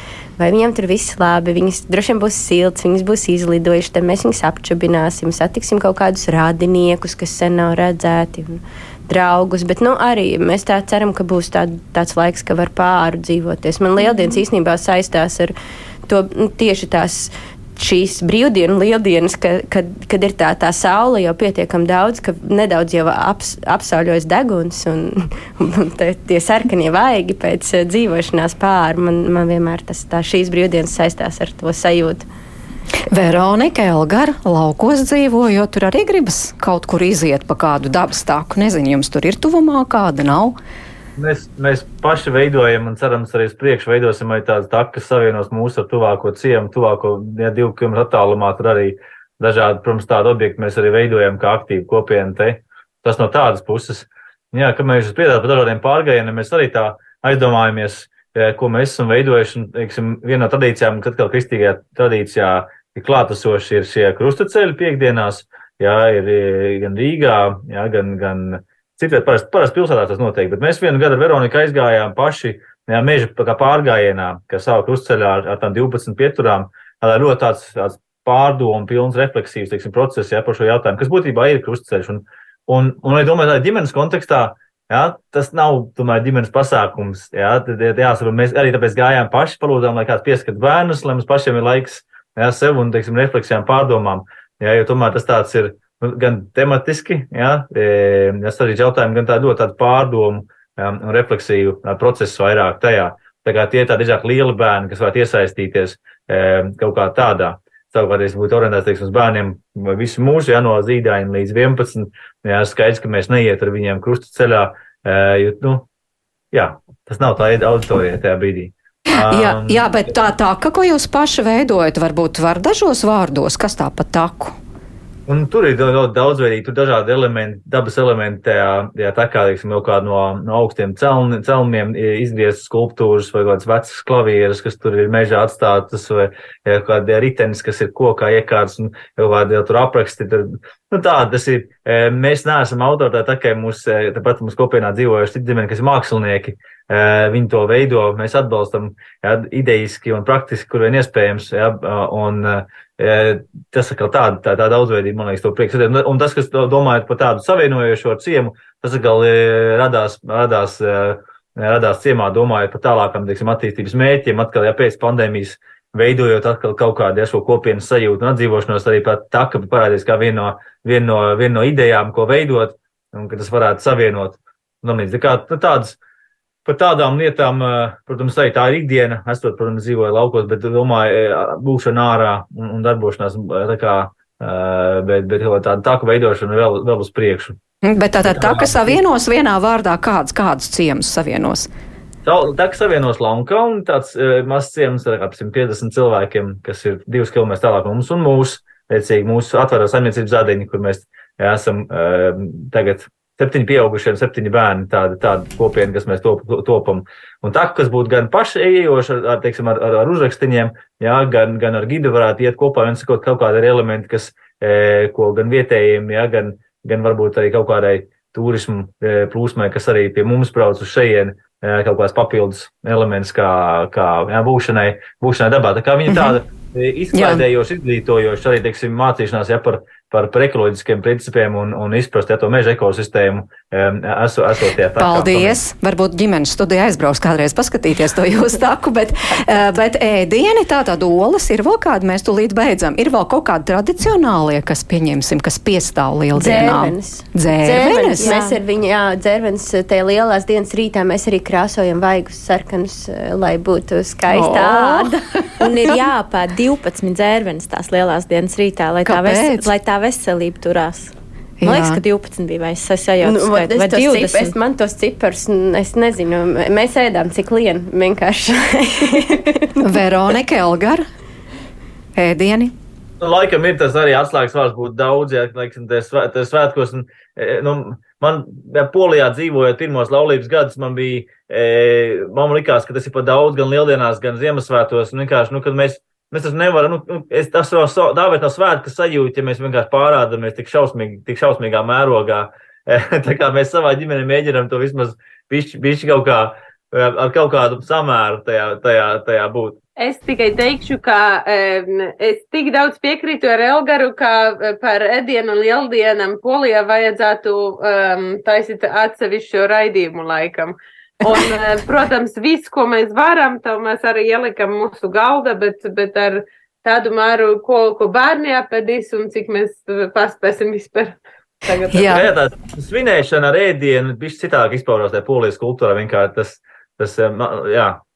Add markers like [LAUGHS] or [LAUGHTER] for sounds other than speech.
Vai viņam tur viss labi, viņas droši vien būs silts, viņas būs izlidojušas, tad mēs viņus apčubināsim, satiksim kaut kādus radiniekus, kas sen nav redzēti, un draugus. Bet nu, arī mēs tā ceram, ka būs tā, tāds laiks, ka var pāri dzīvoties. Man lieldienas īstenībā saistās ar to nu, tieši tās šīs brīvdienu lieldienas, ka, kad, kad ir tā, tā saule jau pietiekami daudz, ka nedaudz jau aps, apsauļojas deguns un, un te, tie sarkanie vaigi pēc eh, dzīvošanās pāri. Man, man vienmēr tas, tā, šīs brīvdienas saistās ar to sajūtu. Veronika Elgara laukos dzīvojot, tur arī gribas kaut kur iziet pa kādu dabas tāku. Nezinu, jums tur ir tuvumā kāda nav. Mēs, mēs paši veidojam un cerams arī priekšu veidosim arī tādas takas, kas savienos mūsu tuvāko ciemu, tuvāko ja, divu kilometru attālumā. Tur arī dažādi, protams, tādi objekti mēs arī veidojam kā aktīvu kopienu te. Tas no tādas puses. Jā, kad mēs piedāvājam par dažādiem pārgājieniem, mēs arī tā aizdomājamies, ko mēs esam veidojuši. Un, teiksim, viena no tradīcijām, kad atkal kristīgajā tradīcijā ir klātesoši ir šie krustaceļi piekdienās, jā, ir gan Rīgā, jā, gan, gan Citviet parasti, parasti pilsētā tas notiek, bet mēs vienu gadu ar Veroniku aizgājām paši jā, meža pārgājienā, kas savā krustceļā ar, ar tām 12 pieturām, ļoti tāds, tāds pārdomu, pilns refleksīvs teiksim, process jā, par šo jautājumu, kas būtībā ir krustceļš. Un, un, un, un domāju, tā ģimenes kontekstā jā, tas nav tomēr ģimenes pasākums. Jā, tad, jāsaprot, mēs arī tāpēc gājām paši, palūdzām, lai kāds pieskat bērnus, lai mums pašiem ir laiks jā, sev un teiksim, refleksijām, pārdomām. Jā, jo tomēr tas tāds ir gan tematiski, ja, sarežģīti jautājumi, gan tādu ļoti tādu pārdomu un refleksīvu procesu vairāk tajā. Tā kā tie ir tādi drīzāk lieli bērni, kas varētu iesaistīties kaut kā tādā. Savukārt, es būtu orientēts teiksim, uz bērniem visu mūžu, ja no zīdaiņa līdz 11. Jā, skaidrs, ka mēs neiet ar viņiem krustu ceļā, jo, nu, jā, tas nav tā auditorija tajā brīdī. Um, jā, jā, bet tā taka, ko jūs paši veidojat, varbūt var dažos vārdos, kas tā pa taku? Un tur ir ļoti daudzveidīgi, tur dažādi elementi, dabas elementi, tajā, tajā tā kā, teiksim, jau kādu no, no augstiem celm, celmiem izgrieztas skulptūras vai kādas vecas klavieres, kas tur ir mežā atstātas, vai ja, kādi ritenis, kas ir kokā iekārts, un jau kādi jau tur apraksti. Tur, nu tā, tas ir, e, mēs neesam autori, tā kā mūs, e, tāpat mūsu kopienā dzīvojuši citi ģimeni, kas ir mākslinieki, viņi to veido, mēs atbalstam jā, ideiski un praktiski, kur vien iespējams, jā, un, Tas atkal tāda, tā, tā daudzveidība, man liekas, to prieks. Un tas, kas domājot par tādu savienojošo ciemu, tas atkal radās, radās, radās ciemā, domājot par tālākam, teiksim, attīstības mērķiem, atkal, ja pēc pandēmijas veidojot atkal kaut kādu šo kopienas sajūtu un atdzīvošanos, arī pat tā, ka parādīs kā viena no, vien no, vien no idejām, ko veidot, un ka tas varētu savienot. Nu, tā kā, nu, tādas, par tādām lietām, eh, protams, arī tā ir ikdiena. Es, to, protams, dzīvoju laukos, bet domāju, eh, būšana ārā un, un darbošanās, eh, tā kā, bet, bet tāda tā, ka veidošana vēl, vēl uz priekšu. Bet tā, tā, tā ka savienos vienā vārdā kāds, kādus ciemus savienos? Tā kā savienos Lankaunu, tāds uh, mazs ciems ar ap 150 cilvēkiem, kas ir divus kilometrus tālāk no mums un mūsu, liecīgi, mūsu atvērtā saimniecības zādiņa, kur mēs esam uh, tagad septiņi pieaugušie un septiņi bērni, tāda, tāda kopiena, kas mēs top, topam. Un tā, kas būtu gan paši ejoši ar, ar, teiksim, ar, ar, ar uzrakstiņiem, jā, gan, gan ar gidu varētu iet kopā, viens kaut, kaut kādi elementi, kas, e, ko gan vietējiem, jā, gan, gan varbūt arī kaut kādai turismu e, plūsmai, kas arī pie mums brauc uz šejieni, e, kaut kāds papildus elements, kā, kā jā, būšanai, būšanai dabā. Tā kā viņa tāda. Mm -hmm izklaidējoši, izglītojoši, arī teiksim, mācīšanās ja, par, par, ekoloģiskiem principiem un, un izprast ja, to meža ekosistēmu eso, esotie. Paldies! Kā, Varbūt ģimenes studija aizbrauks kādreiz paskatīties to jūsu taku, bet, bet ēdieni tātad olas ir vēl kādi, mēs tūlīt beidzam. Ir vēl kaut kādi tradicionālie, kas pieņemsim, kas piestāv lieldienām. Dzērvenes. Dzērvenes. Mēs ar viņu, jā, dzērvenes, te lielās dienas rītā mēs arī krāsojam vaigus sarkanus, lai būtu skaista oh. āda. un ir jāpār 12 dzērvenes tās lielās dienas rītā, lai Kāpēc? tā, ves, lai tā veselība turās. Man liekas, ka 12 bija vai es sajaucu nu, skaitu, vai 20. Cip, es man tos cipars, es nezinu, mēs ēdām cik lien vienkārši. [LAUGHS] Veronika Elgar, ēdieni. Nu, laikam ir tas arī atslēgas vārds būt daudz, ja, laikam, tie svētkos. Un, e, nu, man, ja Polijā dzīvojot pirmos laulības gadus, man bija, e, man likās, ka tas ir pa daudz gan lieldienās, gan Ziemassvētos. Un vienkārši, nu, kad mēs Mēs taču nevaram, nu, nu es tas jau dāvēt no svētku sajūta, ja mēs vienkārši pārādāmies tik, šausmīgi, tik šausmīgā mērogā. [LAUGHS] Tā kā mēs savā ģimenē mēģinām to vismaz bišķi kaut kā, ar kaut kādu samēru tajā, tajā, tajā būt. Es tikai teikšu, ka um, es tik daudz piekrītu ar Elgaru, ka par ēdienu un lieldienam Polijā vajadzētu um, taisīt atsevišķu raidījumu laikam. Uh, Un, eh, protams, viss, ko mēs varam, to mēs arī ielikam mūsu galda, bet, bet ar tādu mēru, ko, ko bērni apēdīs un cik mēs paspēsim vispār. [LAUGHS] Tagad, jā, jā tā svinēšana ar ēdienu bija citāk izpaudās tajā polijas kultūrā. Vienkārši tas, tas eh, jā.